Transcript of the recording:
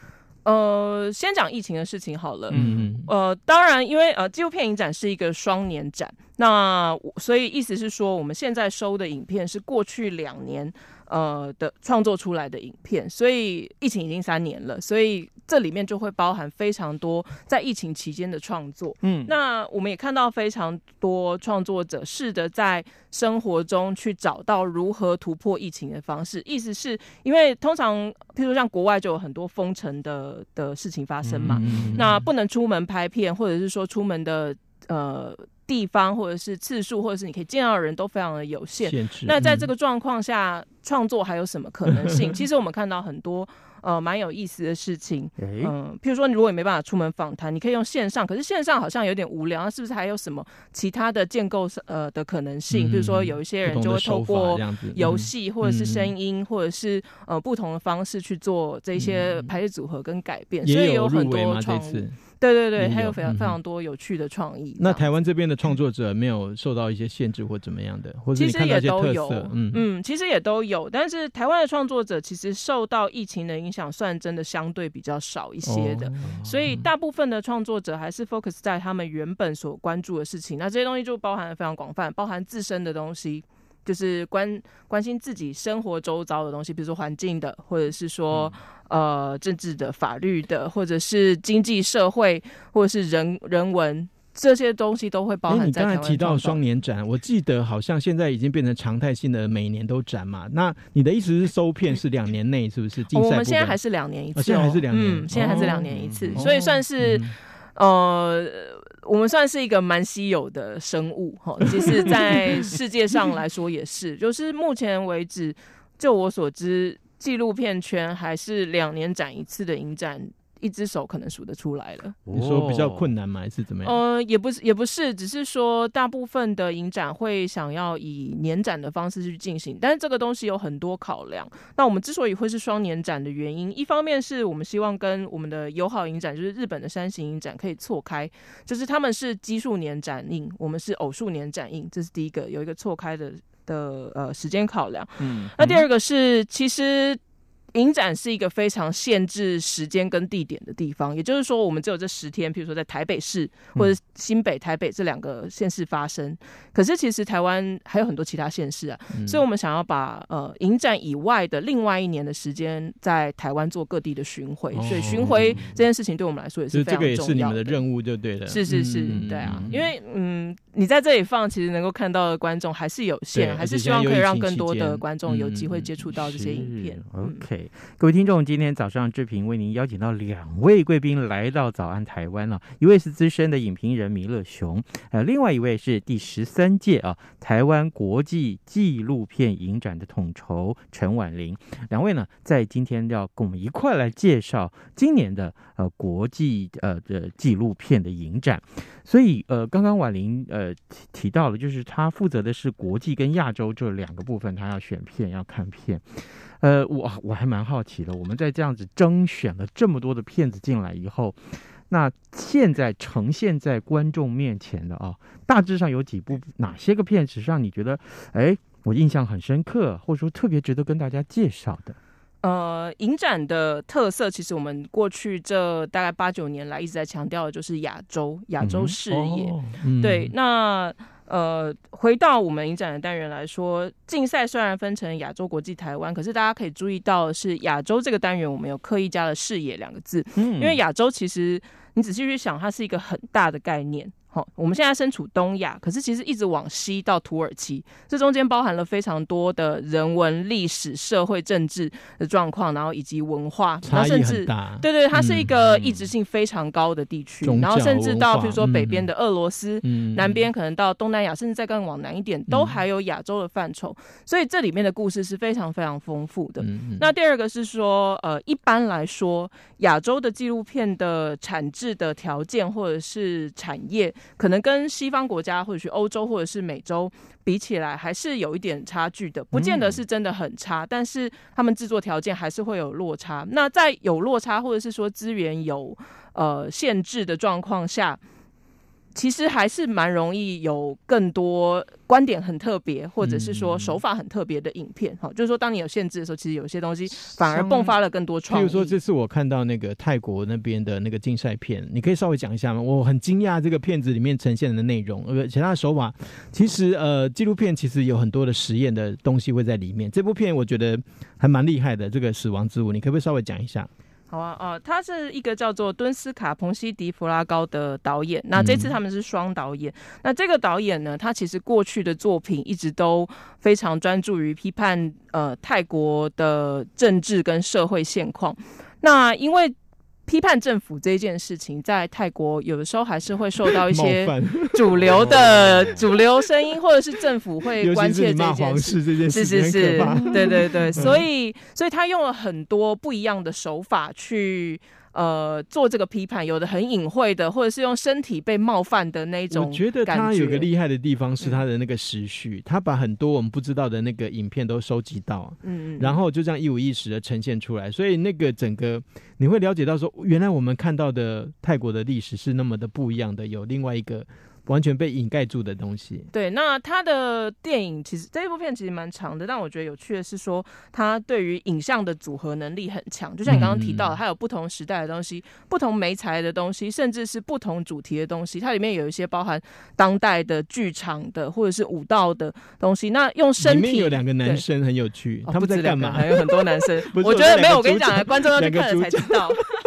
呃，先讲疫情的事情好了。嗯嗯。呃，当然，因为呃，纪录片影展是一个双年展，那所以意思是说，我们现在收的影片是过去两年呃的创作出来的影片，所以疫情已经三年了，所以。这里面就会包含非常多在疫情期间的创作，嗯，那我们也看到非常多创作者试着在生活中去找到如何突破疫情的方式。意思是因为通常，譬如像国外就有很多封城的的事情发生嘛，嗯，那不能出门拍片，或者是说出门的呃地方，或者是次数，或者是你可以见到的人都非常的有限。限制，那在这个状况下，创作还有什么可能性？其实我们看到很多。呃，蛮有意思的事情，嗯、呃，譬如说，你如果你没办法出门访谈，你可以用线上，可是线上好像有点无聊，那是不是还有什么其他的建构呃的可能性？比如说，有一些人就会透过游戏或者是声音，或者是呃不同的方式去做这些排列组合跟改变，所以有很多创意。对对对，还有非常非常多有趣的创意。那台湾这边的创作者没有受到一些限制或怎么样的，或者其实也都有，嗯嗯，其实也都有。但是台湾的创作者其实受到疫情的影响，算真的相对比较少一些的。所以大部分的创作者还是 focus 在他们原本所关注的事情。那这些东西就包含非常广泛，包含自身的东西。就是关关心自己生活周遭的东西，比如说环境的，或者是说、嗯、呃政治的、法律的，或者是经济社会，或者是人人文这些东西都会包含在。你刚才提到双年展，我记得好像现在已经变成常态性的每年都展嘛。那你的意思是收片是两年内是不是？我们现在还是两年一次、哦，现在还是两年，嗯，现在还是两年一次，哦、所以算是、嗯、呃。我们算是一个蛮稀有的生物，哈，其实，在世界上来说也是，就是目前为止，就我所知，纪录片圈还是两年展一次的影展。一只手可能数得出来了。你说比较困难吗？还是怎么样？呃，也不是，也不是，只是说大部分的影展会想要以年展的方式去进行，但是这个东西有很多考量。那我们之所以会是双年展的原因，一方面是我们希望跟我们的友好影展，就是日本的山形影展可以错开，就是他们是奇数年展映，我们是偶数年展映，这是第一个有一个错开的的呃时间考量。嗯，那第二个是其实。影展是一个非常限制时间跟地点的地方，也就是说，我们只有这十天，比如说在台北市或者新北、台北这两个县市发生。嗯、可是其实台湾还有很多其他县市啊，嗯、所以我们想要把呃影展以外的另外一年的时间，在台湾做各地的巡回。哦、所以巡回这件事情对我们来说也是非常重要的。这个也是你们的任务，就对了。是是是，嗯、对啊，因为嗯，你在这里放，其实能够看到的观众还是有限，还是希望可以让更多的观众有机会接触到这些影片。嗯、各位听众。今天早上志平为您邀请到两位贵宾来到早安台湾了，一位是资深的影评人米勒熊，呃，另外一位是第十三届啊台湾国际纪录片影展的统筹陈婉玲，两位呢在今天要跟我们一块来介绍今年的呃国际呃的纪录片的影展，所以呃刚刚婉玲呃提提到了，就是他负责的是国际跟亚洲这两个部分，他要选片要看片。呃，我我还蛮好奇的，我们在这样子征选了这么多的片子进来以后，那现在呈现在观众面前的啊，大致上有几部哪些个片子让你觉得，哎，我印象很深刻，或者说特别值得跟大家介绍的？呃，影展的特色，其实我们过去这大概八九年来一直在强调的，就是亚洲亚洲视野。嗯哦嗯、对，那呃，回到我们影展的单元来说，竞赛虽然分成亚洲、国际、台湾，可是大家可以注意到的是，亚洲这个单元我们有刻意加了视野两个字，嗯、因为亚洲其实你仔细去想，它是一个很大的概念。好，我们现在身处东亚，可是其实一直往西到土耳其，这中间包含了非常多的人文、历史、社会、政治的状况，然后以及文化，然后甚至对对，它是一个异质性非常高的地区，嗯、然后甚至到比如说北边的俄罗斯，嗯、南边可能到东南亚，甚至再更往南一点，都还有亚洲的范畴，所以这里面的故事是非常非常丰富的。嗯、那第二个是说，呃，一般来说，亚洲的纪录片的产制的条件或者是产业。可能跟西方国家或者是欧洲或者是美洲比起来，还是有一点差距的，不见得是真的很差，但是他们制作条件还是会有落差。那在有落差或者是说资源有呃限制的状况下。其实还是蛮容易有更多观点很特别，或者是说手法很特别的影片。哈、嗯，就是说当你有限制的时候，其实有些东西反而迸发了更多创意。比如说这次我看到那个泰国那边的那个竞赛片，你可以稍微讲一下吗？我很惊讶这个片子里面呈现的内容，而且它的手法其实呃纪录片其实有很多的实验的东西会在里面。这部片我觉得还蛮厉害的，这个《死亡之舞》，你可不可以稍微讲一下？好啊，哦、呃，他是一个叫做敦斯卡·彭西迪弗拉高的导演。那这次他们是双导演。嗯、那这个导演呢，他其实过去的作品一直都非常专注于批判呃泰国的政治跟社会现况。那因为批判政府这件事情，在泰国有的时候还是会受到一些主流的 主流声音，或者是政府会 关切这件事。是是是，对对对，所以所以他用了很多不一样的手法去。呃，做这个批判，有的很隐晦的，或者是用身体被冒犯的那种。我觉得他有个厉害的地方是他的那个时序，嗯、他把很多我们不知道的那个影片都收集到，嗯，然后就这样一五一十的呈现出来，所以那个整个你会了解到说，原来我们看到的泰国的历史是那么的不一样的，有另外一个。完全被掩盖住的东西。对，那他的电影其实这一部片其实蛮长的，但我觉得有趣的是说，他对于影像的组合能力很强。就像你刚刚提到的，它有不同时代的东西、不同媒材的东西，甚至是不同主题的东西。它里面有一些包含当代的剧场的或者是舞蹈的东西。那用身体，里面有两个男生很有趣，他们在干嘛？还有很多男生，我觉得没有。我跟你讲，观众要去看了才知道。